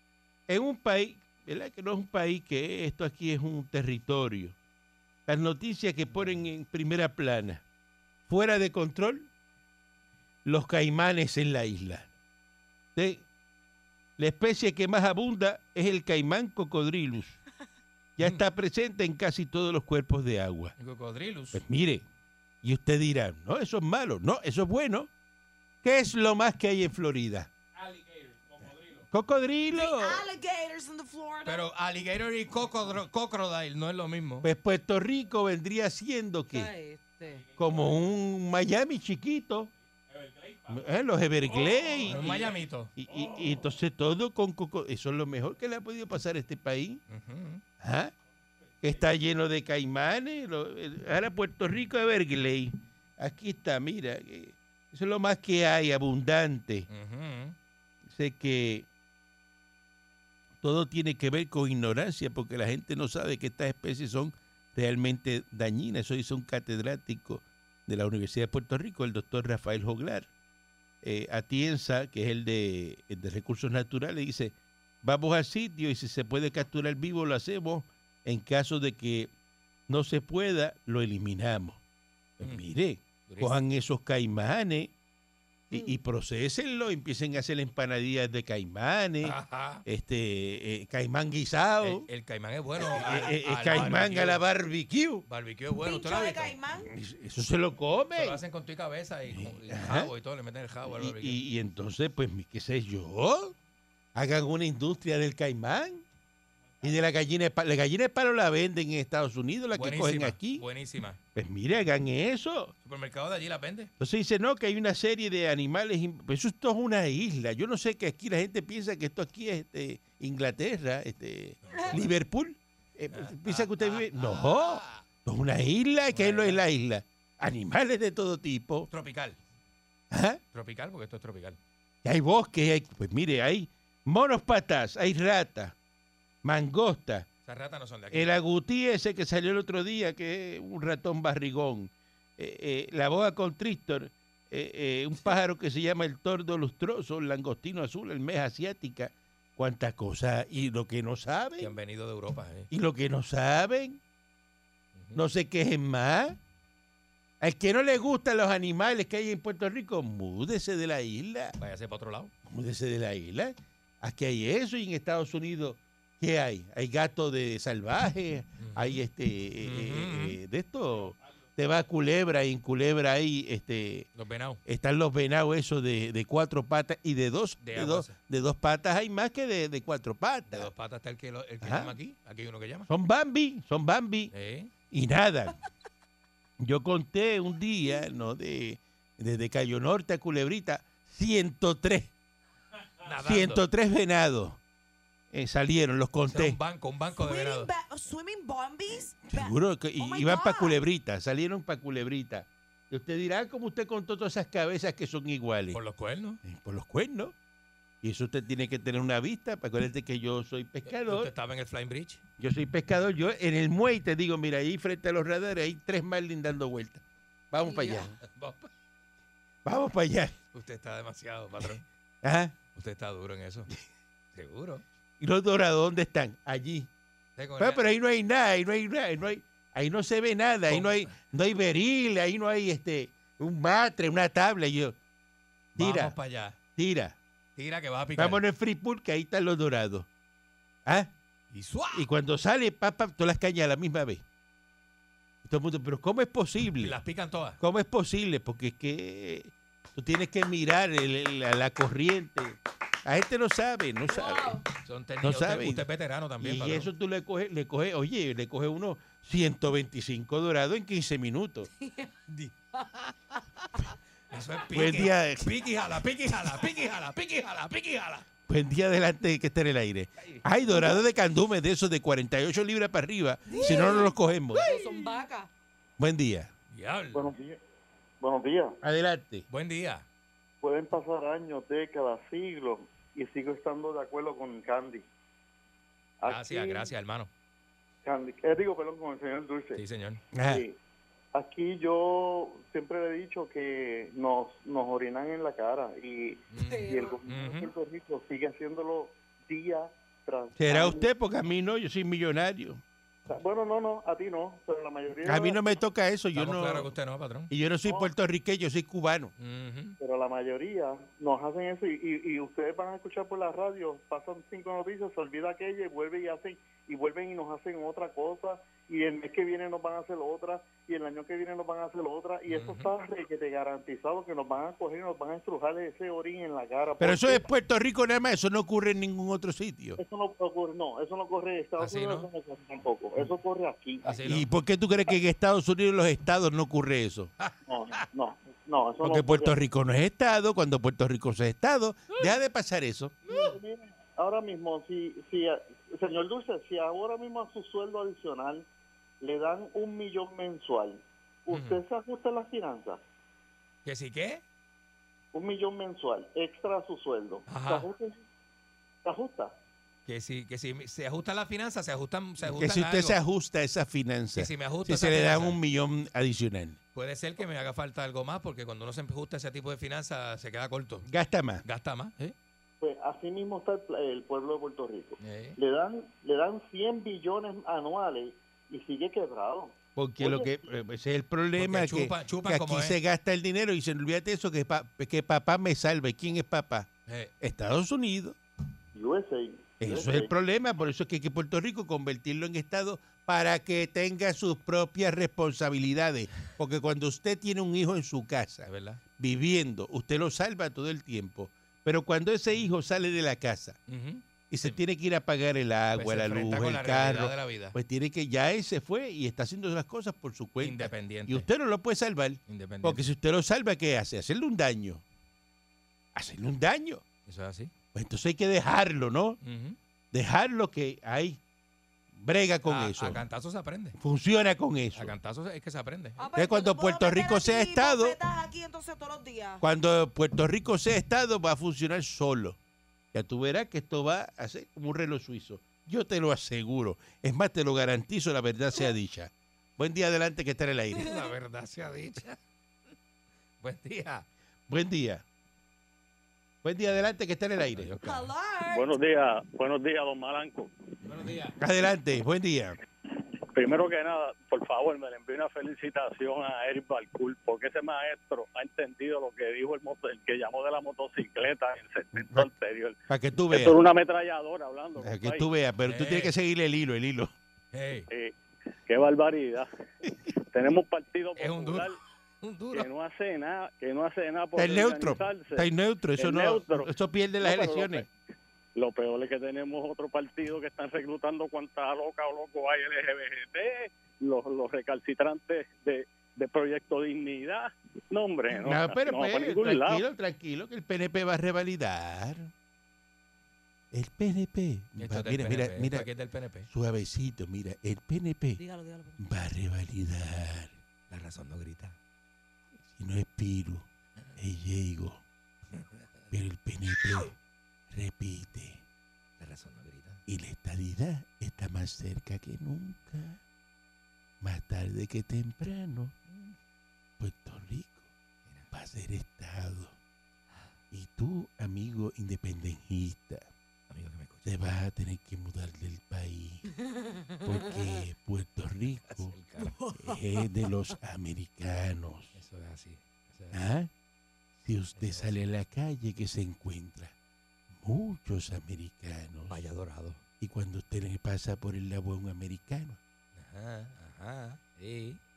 en un país, ¿verdad? Que no es un país que esto aquí es un territorio. Las noticias que ponen en primera plana, fuera de control, los caimanes en la isla. ¿Sí? La especie que más abunda es el caimán cocodrilus. Ya está presente en casi todos los cuerpos de agua. El cocodrilus. Pues mire, y usted dirá, no, eso es malo, no, eso es bueno. ¿Qué es lo más que hay en Florida? Cocodrilo. Alligators in the Florida. Pero alligator y cocodro- cocodile no es lo mismo. Pues Puerto Rico vendría siendo que... Está este. como un Miami chiquito. Eh, Oh, los Everglades. Es un y- Miamito. y, y- y entonces todo con coco. Eso es lo mejor que le ha podido pasar a este país. Ujú. Ajá. ¿Ah? Está lleno de caimanes. lo- el- ahora Puerto Rico Everglades. Aquí está, mira. eh, Eso es lo más que hay, abundante. Ujú. Sé que todo tiene que ver con ignorancia, porque la gente no sabe que estas especies son realmente dañinas. Eso hizo un catedrático de la Universidad de Puerto Rico, el doctor Rafael Joglar. Eh, Atienza, que es el de, el de recursos naturales, dice, vamos al sitio y si se puede capturar vivo lo hacemos, En caso de que no se pueda, lo eliminamos. Pues mire, Durísimo. cojan esos caimanes y, mm. y procesenlo, empiecen a hacer empanadillas de caimanes, Ajá. este eh, caimán guisado, El, el caimán es Eh, bueno. a- eh, eh, a la caimán a la barbecue. barbecue. Barbecue es bueno. ¿Usted lo Pincho ha de visto? caimán. Eso se lo come. Se lo hacen con tu cabeza y, con- y jabo y todo, le meten el jabo al Y, barbecue. y- y entonces, pues, mi- qué sé yo, hagan una industria del caimán y de la gallina de palo. La gallina de palo la venden en Estados Unidos, la que cogen Buenísima, aquí. Buenísima. Pues mire, hagan eso. Supermercado de allí la vende. Entonces dice, no, que hay una serie de animales. in- Pues eso esto es una isla. Yo no sé que aquí la gente piensa que esto aquí es este, Inglaterra, este, Ah. Liverpool. Eh, piensa que usted vive. No, esto es una isla. ¿Qué es lo es la isla? Animales de todo tipo. Tropical. Ajá. Tropical, porque esto es tropical. Y hay bosques, hay- pues mire, hay monos patas, hay ratas, mangosta, Esas ratas no son de aquí. el agutí ese que salió el otro día, que es un ratón barrigón, eh, eh, la boa contristor, eh, eh, un pájaro que se llama el tordo lustroso, el langostino azul, el mes asiática, cuántas cosas, y lo que no que han saben, venido de Europa. eh. y lo que no saben, no se quejen más. Al que no le gustan los animales que hay en Puerto Rico, múdese de la isla. Váyase para otro lado. Múdese de la isla. Aquí hay eso y en Estados Unidos, ¿qué hay? Hay gatos de salvaje, hay este, eh, eh, eh, de esto, te va a culebra y en culebra ahí este, Los venados. están los venados esos de, de cuatro patas y de dos, De de, dos, aguas. de dos patas hay más que de, de cuatro De patas. dos patas está el que, lo- el que Ajá. llama aquí. Aquí hay uno que llama. Son Bambi, son Bambi Eh, y nada. Yo conté un día, ¿no? De, desde Cayo Norte a Culebrita, 103 nadando. 103 venados eh, salieron, los O sea, conté. un banco, un banco de Swimming, venados. ba- swimming bombies. Ba- Seguro que Oh y- my iban para God. culebrita, salieron para culebrita. Y usted dirá, como usted contó todas esas cabezas que son iguales? Por los cuernos. Eh, Por los cuernos. Y eso usted tiene que tener una vista. para Acuérdate que yo soy Usted pescador. estaba en el Flying Bridge. Yo soy pescador. Yo en el muelle te digo, mira, ahí frente a los radares hay tres marlin dando vueltas. Vamos para allá. Vamos para allá. Usted está demasiado, patrón. Ajá. Usted está duro en eso. Seguro. ¿Y los dorados dónde están? Allí. Usted con Pero, la- pero ahí no hay nada, ahí no hay nada, ahí no hay, ahí no se ve nada, ahí no hay, no hay beril, ahí no hay este un matre, una tabla. Y yo, Vamos tira, para allá. tira, Tira que va a picar. vámonos en free pool que ahí están los dorados. ¿Ah? Y suá. Y cuando sale, papá, todas las cañas a la misma vez. Y todo el mundo, pero ¿cómo es Y posible? las pican todas. ¿Cómo es posible? Porque es que tú tienes que mirar el- el- la, la corriente. La gente no sabe, no sabe. Son técnicas. Usted- saben. Usted, es veterano también, y patrón. eso tú le coges, le coges, oye, le coges uno 125 dorados en 15 minutos. Eso es pique. Buen día. Pique y jala, pique y jala, pique y jala, pique y jala, pique y jala. Buen día adelante que esté en el aire. Hay dorados de candume de esos de 48 libras para arriba. Si no, no los cogemos. Esos son vacas. Buen día. Diablo. Buenos días. Buenos días. Adelante. Buen día. Pueden pasar años, décadas, siglos y sigo estando de acuerdo con Candy. Gracias, Aquí, gracias, hermano. Candy, eh, digo, perdón, con el señor Dulce. Sí, señor. Ajá. Sí. Aquí yo siempre le he dicho que nos, nos orinan en la cara y, Mm. y el gobierno de Ujú. Puerto Rico sigue haciéndolo día tras ¿Será año. usted? Porque a mí no, yo soy millonario. Bueno, no, no, a ti no, pero la mayoría A mí de la- no me toca eso. Yo Estamos no, claro que usted no, patrón. y yo no soy puertorriqueño, yo soy cubano. Ujú. pero la mayoría nos hacen eso y, y- y ustedes van a escuchar por la radio, pasan cinco noticias, se olvida aquella y vuelven y hacen y vuelven y nos hacen otra cosa y el mes que viene nos van a hacer otra y el año que viene nos van a hacer otra y eso está re- que te garantizado que nos van a coger y nos van a estrujar ese orín en la cara. Pero eso porque es Puerto Rico nada más, eso no ocurre en ningún otro sitio. eso no ocurre, no, eso no corre en Estados Así Unidos no. no ocurre tampoco, eso corre aquí. Así no. Ah, ¿Y por qué tú crees que en Estados Unidos y los estados no ocurre eso? No, no, no, eso Porque no Puerto ocurre Rico no es estado, cuando Puerto Rico es estado, deja de pasar eso. Miren, ahora mismo, si, si, señor Dulce, si ahora mismo a su sueldo adicional le dan un millón mensual, ¿usted se ajusta las finanzas? ¿Que sí qué? Un millón mensual, extra a su sueldo. ¿Se Ajá. ajusta? ¿Se ajusta? Que si, que si se ajustan las finanzas, se ajustan, se Que ajustan si usted algo. se ajusta a esa finanza, Que si me ajusto si esa se le dan finanza. un millón adicional, Puede ser que me haga falta algo más, porque cuando uno se ajusta ese tipo de finanzas, se queda corto. gasta más. Gasta más. ¿eh? Pues así así mismo está el, pla- el pueblo de Puerto Rico. Le dan le dan 100 billones anuales y sigue quebrado. Porque lo que eh, ese es el problema Porque es que, chupa- chupa que como aquí es. se gasta el dinero y se olvídate eso que, pa- que papá me salve. ¿Quién es papá? Eh, Estados Unidos. USA. Eso es el problema, por eso es que hay que Puerto Rico convertirlo en Estado para que tenga sus propias responsabilidades. Porque cuando usted tiene un hijo en su casa, es verdad. viviendo, usted lo salva todo el tiempo. Pero cuando ese hijo sale de la casa Ujú. y se tiene que ir a pagar el agua, Pues se la luz, enfrenta con el la realidad carro, de la vida. pues tiene que, ya él se fue y está haciendo las cosas por su cuenta. Independiente. Y usted no lo puede salvar. Independiente. Porque si usted lo salva, ¿qué hace? Hacerle un daño. Hacerle un daño. Eso es así. Pues entonces hay que dejarlo, ¿no? Ujú. Dejarlo que ahí brega Pues con a, eso. A cantazos se aprende. Funciona con eso. A cantazos es que se aprende. Ah, pues, Entonces, yo cuando te puedo Puerto meter Rico a ti sea Estado- bofetadas aquí entonces todos los días. Cuando Puerto Rico sea Estado, va a funcionar solo. Ya tú verás que esto va a ser como un reloj suizo. Yo te lo aseguro. Es más, te lo garantizo, la verdad sea dicha. Buen día adelante que está en el aire. La verdad sea dicha. Buen día. Buen día. Buen día adelante que está en el aire. Adiós, cara. Alert. Buenos días, buenos días, don Malanco. Buenos días. Adelante, buen día. Primero que nada, por favor, me le envío una felicitación a Eric Balcour, porque ese maestro ha entendido lo que dijo el, moto- el que llamó de la motocicleta en el segmento anterior. Para que tú veas. Esto era una ametralladora hablando. Para que compadre. tú veas. Pero tú Eh. tienes que seguirle el hilo, el hilo. Hey, Eh, qué barbaridad. Tenemos un partido Es un popular un duro. que no hace nada, que no hace nada por Está en neutro. organizarse. Está en neutro. Eso Es no. neutro. Eso pierde No, las pero lo elecciones. Lo peor es que tenemos otro partido que están reclutando cuanta loca o loco hay LGBT, los, los recalcitrantes de, de Proyecto Dignidad. No, hombre, no. No, pero no, pues, para ningún tranquilo, lado. tranquilo, que el PNP va a revalidar. El PNP. va- mira, mira, mira, Aquí del PNP. suavecito, mira, el PNP Dígalo, dígalo. por favor. va a revalidar. La razón no grita. Si no es Piro, es Diego. Pero el PNP repite. La razón no grita. Y la estadidad está más cerca que nunca. Más tarde que temprano, Puerto Rico va a ser Estado. Y tú, amigo independentista, Amigo que me escucha. te vas a tener que mudar del país. Porque Puerto Rico El cara. es de los americanos. Eso es así. Eso es así. ¿Ah? Si usted sale a la calle, que se encuentra muchos americanos. Vaya dorado. Y cuando usted le pasa por el lado a un americano, Ajá, ajá. Sí,